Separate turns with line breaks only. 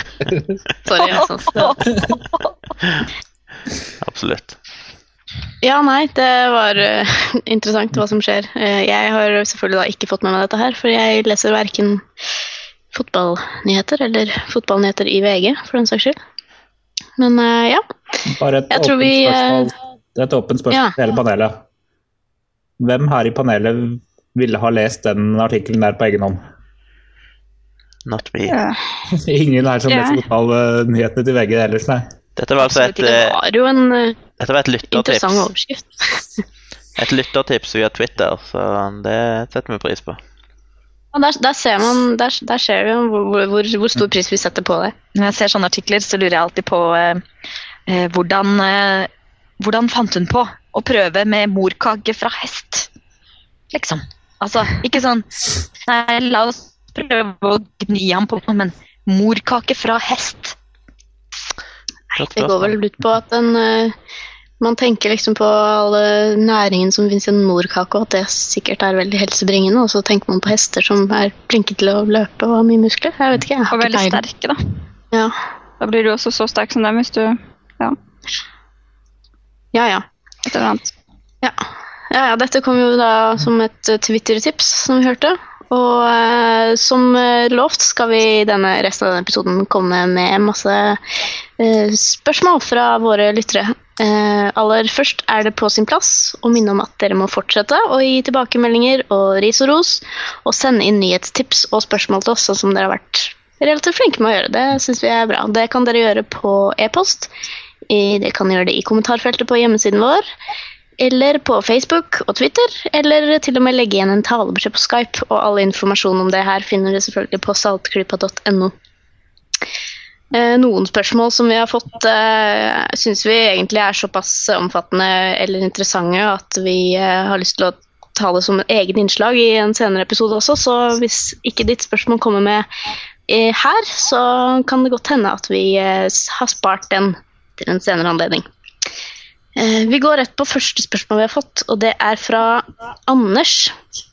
Sorry, altså.
Absolutt.
Ja, nei, det var uh, interessant hva som skjer. Uh, jeg har selvfølgelig da ikke fått med meg dette her, for jeg leser verken fotballnyheter eller fotballnyheter i VG, for den saks skyld. Men uh, ja.
Bare et
Jeg
åpent
vi,
spørsmål. Det er et åpent spørsmål
Ja.
til hele panelet. Hvem her i panelet ville ha lest den artikkelen der på egen hånd?
Not me.
Ja.
Ingen er som leser fotballnyhetene til VG ellers, nei.
Dette var altså et.
Det
eh,
var en eh,
dette var et lyttertips. Et lyttertips via Twitter, så det setter vi pris på.
Og der, der ser man, der, der ser vi hvor, hvor, hvor stor pris vi setter på det.
Når jeg ser sånne artikler, så lurer jeg alltid på eh, eh, hvordan, eh, hvordan fant hun på å prøve med morkake fra hest? Liksom. Altså, ikke sånn Nei, la oss prøve å gni ham på noe, men morkake fra hest?
Det går vel ut på at en, uh, man tenker liksom på alle næringen som finnes i en morkake, og at det sikkert er veldig helsebringende. Og så tenker man på hester som er flinke til å løpe og har mye muskler. Jeg vet ikke, jeg
Og veldig
peiling.
sterke, da.
Ja.
Da blir du også så sterk som dem hvis du Ja,
ja, ja.
et eller annet.
Ja. Ja, ja. Dette kom jo da som et eh, Twitter-tips, som vi hørte. Og eh, som eh, lovt skal vi i denne resten av denne episoden komme med masse eh, spørsmål fra våre lyttere. Eh, aller først er det på sin plass å minne om at dere må fortsette å gi tilbakemeldinger og ris og ros, og sende inn nyhetstips og spørsmål til oss, sånn som dere har vært relativt flinke med å gjøre. Det syns vi er bra. Det kan dere gjøre på e-post. Dere kan gjøre det i kommentarfeltet på hjemmesiden vår eller på Facebook og Twitter, eller til og med legge igjen en talebeskjed på Skype. Og all informasjon om det her finner dere selvfølgelig på saltklypa.no. Eh, Noen spørsmål som vi har fått, uh, syns vi egentlig er såpass omfattende eller interessante at vi eh, har lyst til å ta det som et eget innslag i en senere episode også. Så hvis ikke ditt spørsmål kommer med eh, her, så kan det godt hende at vi eh, har spart den til en senere anledning. Eh, Vi går rett på første spørsmål vi har fått, og det er fra Anders,